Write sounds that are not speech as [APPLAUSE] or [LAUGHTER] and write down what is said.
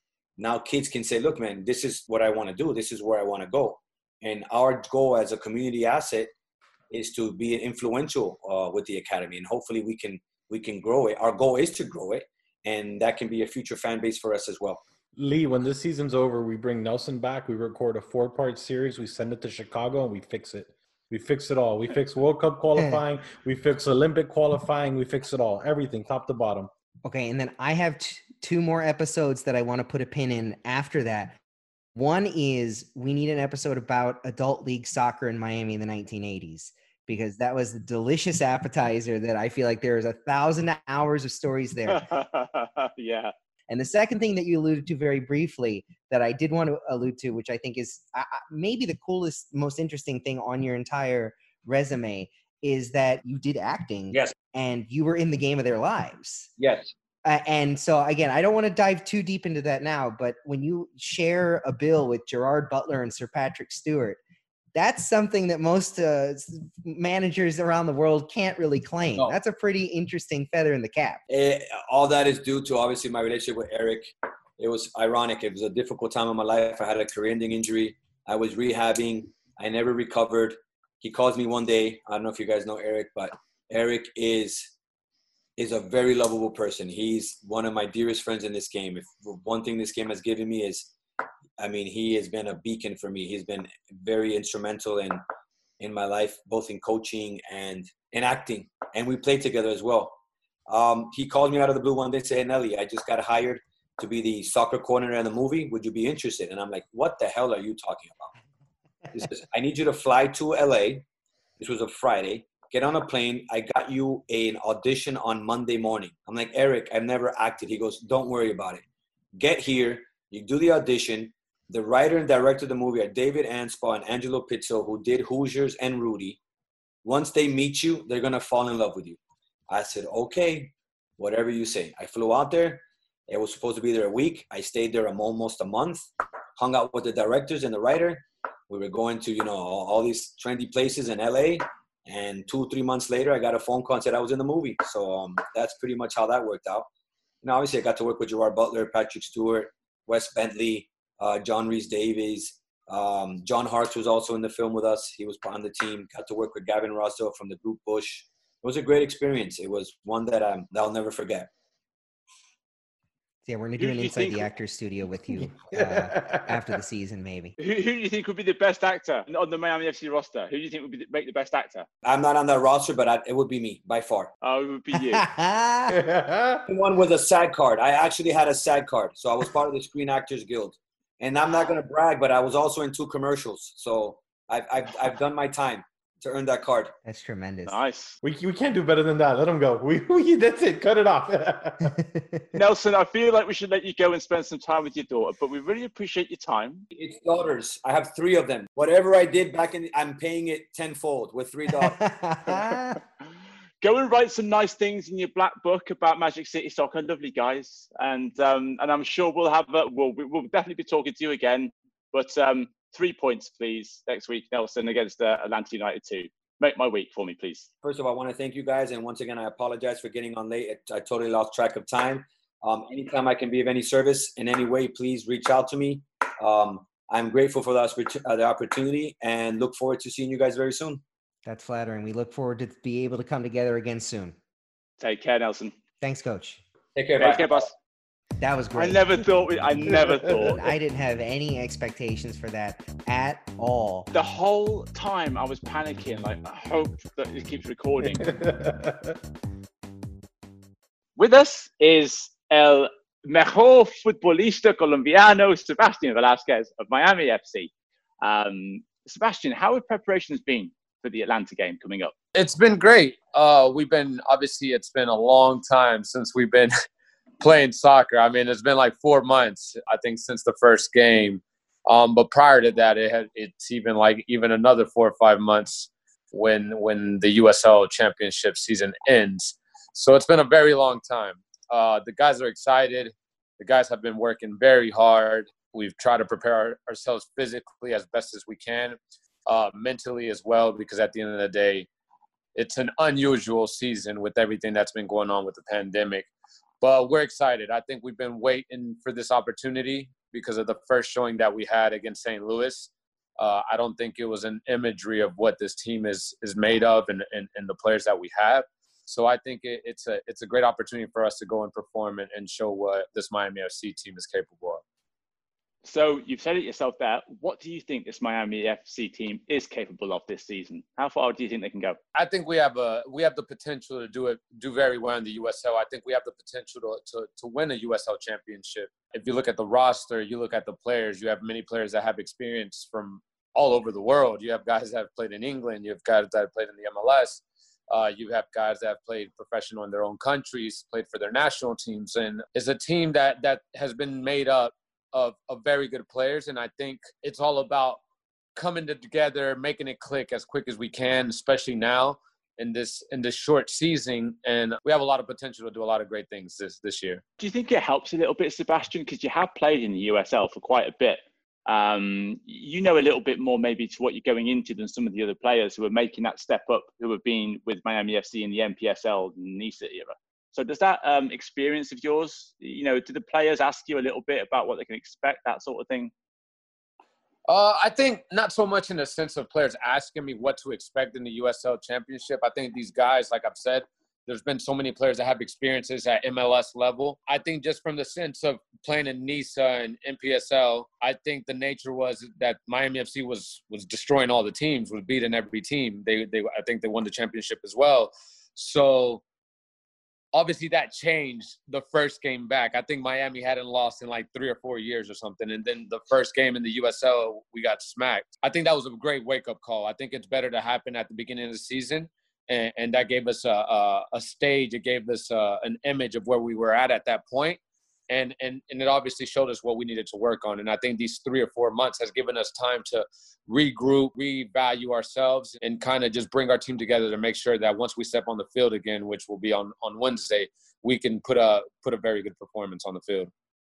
now kids can say look man this is what i want to do this is where i want to go and our goal as a community asset is to be influential uh, with the academy and hopefully we can we can grow it our goal is to grow it and that can be a future fan base for us as well lee when this season's over we bring nelson back we record a four part series we send it to chicago and we fix it we fix it all. We fix World Cup [LAUGHS] qualifying. we fix Olympic qualifying. We fix it all. Everything, top to bottom. Okay, and then I have t- two more episodes that I want to put a pin in after that. One is we need an episode about adult league soccer in Miami in the 1980s because that was a delicious appetizer that I feel like there is a thousand hours of stories there. [LAUGHS] yeah. And the second thing that you alluded to very briefly that I did want to allude to, which I think is maybe the coolest, most interesting thing on your entire resume, is that you did acting. Yes. And you were in the game of their lives. Yes. Uh, and so again, I don't want to dive too deep into that now, but when you share a bill with Gerard Butler and Sir Patrick Stewart, that's something that most uh, managers around the world can't really claim. No. That's a pretty interesting feather in the cap. It, eh, all that is due to obviously my relationship with Eric. It was ironic. It was a difficult time in my life. I had a career-ending injury. I was rehabbing. I never recovered. He calls me one day. I don't know if you guys know Eric, but Eric is is a very lovable person. He's one of my dearest friends in this game. If one thing this game has given me is I mean, he has been a beacon for me. He's been very instrumental in in my life, both in coaching and in acting. And we played together as well. Um, he called me out of the blue one day and said, hey, Nelly, I just got hired to be the soccer coordinator in the movie. Would you be interested? And I'm like, what the hell are you talking about? He says, I need you to fly to LA. This was a Friday. Get on a plane. I got you an audition on Monday morning. I'm like, Eric, I've never acted. He goes, don't worry about it. Get here. You do the audition. The writer and director of the movie are David Anspaugh and Angelo Pizzo, who did Hoosiers and Rudy. Once they meet you, they're gonna fall in love with you. I said, okay, whatever you say. I flew out there. It was supposed to be there a week. I stayed there almost a month, hung out with the directors and the writer. We were going to, you know, all, all these trendy places in LA. And two, three months later, I got a phone call and said I was in the movie. So um, that's pretty much how that worked out. And obviously, I got to work with Gerard Butler, Patrick Stewart, Wes Bentley, uh, John Rhys-Davies. Um, John Harkes was also in the film with us. He was on the team. Got to work with Gavin Rossdale from the group Bush. It was a great experience. It was one that um, I'll never forget. Yeah, we're gonna do an inside the actors studio with you [LAUGHS] uh, after the season, maybe. Who, who do you think would be the best actor on the Miami FC roster? Who do you think would be the, make the best actor? I'm not on that roster, but I, it would be me by far. Oh, it would be you. [LAUGHS] [LAUGHS] One with a SAG card. I actually had a SAG card, so I was part of the Screen Actors Guild. And I'm not gonna brag, but I was also in two commercials, so I've I've, I've done my time to earn that card. That's tremendous. nice. we, we can't do better than that. Let him go. [LAUGHS] We, we that's it. Cut it off. [LAUGHS] Nelson, I feel like we should let you go and spend some time with your daughter, but we really appreciate your time. It's daughters. I have three of them. Whatever I did back in, I'm paying it tenfold with three daughters. [LAUGHS] Go and write some nice things in your black book about Magic City Soccer, lovely guys, and um, and I'm sure we'll have uh, we'll we'll definitely be talking to you again. But um, three points, please, next week, Nelson against uh, Atlanta United two. Make my week for me, please. First of all, I want to thank you guys, and once again, I apologize for getting on late. I totally lost track of time. Um, anytime I can be of any service in any way, please reach out to me. Um, I'm grateful for the, uh, the opportunity and look forward to seeing you guys very soon. That's flattering. We look forward to be able to come together again soon. Take care, Nelson. Thanks, Coach. Take care. Take bye. care, boss. That was great. I never thought. We, I never [LAUGHS] thought. I didn't have any expectations for that at all. The whole time I was panicking, like I hope that it keeps recording. [LAUGHS] With us is El Mejor Futbolista Colombiano, Sebastian Velasquez of Miami FC. Um, Sebastian, how have preparations been for the Atlanta game coming up? It's been great. Uh, we've been obviously it's been a long time since we've been [LAUGHS] playing soccer. I mean, it's been like four months, I think, since the first game. Um, but prior to that, it had it's even like even another four or five months when when the USL Championship season ends. So it's been a very long time. Uh, the guys are excited. The guys have been working very hard. We've tried to prepare our, ourselves physically as best as we can, uh, mentally as well, because at the end of the day, it's an unusual season with everything that's been going on with the pandemic. But we're excited. I think we've been waiting for this opportunity because of the first showing that we had against St. Louis. Uh, I don't think it was an imagery of what this team is is made of and, and, and the players that we have. So I think it, it's a it's a great opportunity for us to go and perform and, and show what this Miami FC team is capable of. So you've said it yourself there. What do you think this Miami FC team is capable of this season? How far do you think they can go? I think we have a we have the potential to do it do very well in the USL. I think we have the potential to, to to win a USL championship. If you look at the roster, you look at the players. You have many players that have experience from all over the world. You have guys that have played in England. You have guys that have played in the MLS. Uh, you have guys that have played professional in their own countries, played for their national teams, and is a team that that has been made up of, of very good players. And I think it's all about coming together, making it click as quick as we can, especially now in this in this short season. And we have a lot of potential to do a lot of great things this this year. Do you think it helps a little bit, Sebastian? Because you have played in the USL for quite a bit. Um, you know a little bit more maybe to what you're going into than some of the other players who are making that step up, who have been with Miami FC in the and NISA era. So does that um, experience of yours, you know, do the players ask you a little bit about what they can expect, that sort of thing? Uh, I think not so much in the sense of players asking me what to expect in the USL Championship. I think these guys, like I've said, there's been so many players that have experiences at MLS level. I think just from the sense of playing in NISA and NPSL, I think the nature was that Miami FC was was destroying all the teams, was beating every team. They they I think they won the championship as well. So obviously that changed the first game back. I think Miami hadn't lost in like three or four years or something. And then the first game in the USL, we got smacked. I think that was a great wake up call. I think it's better to happen at the beginning of the season. And, and that gave us a, a, a stage. It gave us a, an image of where we were at at that point. And and and it obviously showed us what we needed to work on. And I think these three or four months has given us time to regroup, revalue ourselves, and kind of just bring our team together to make sure that once we step on the field again, which will be on on Wednesday, we can put a put a very good performance on the field.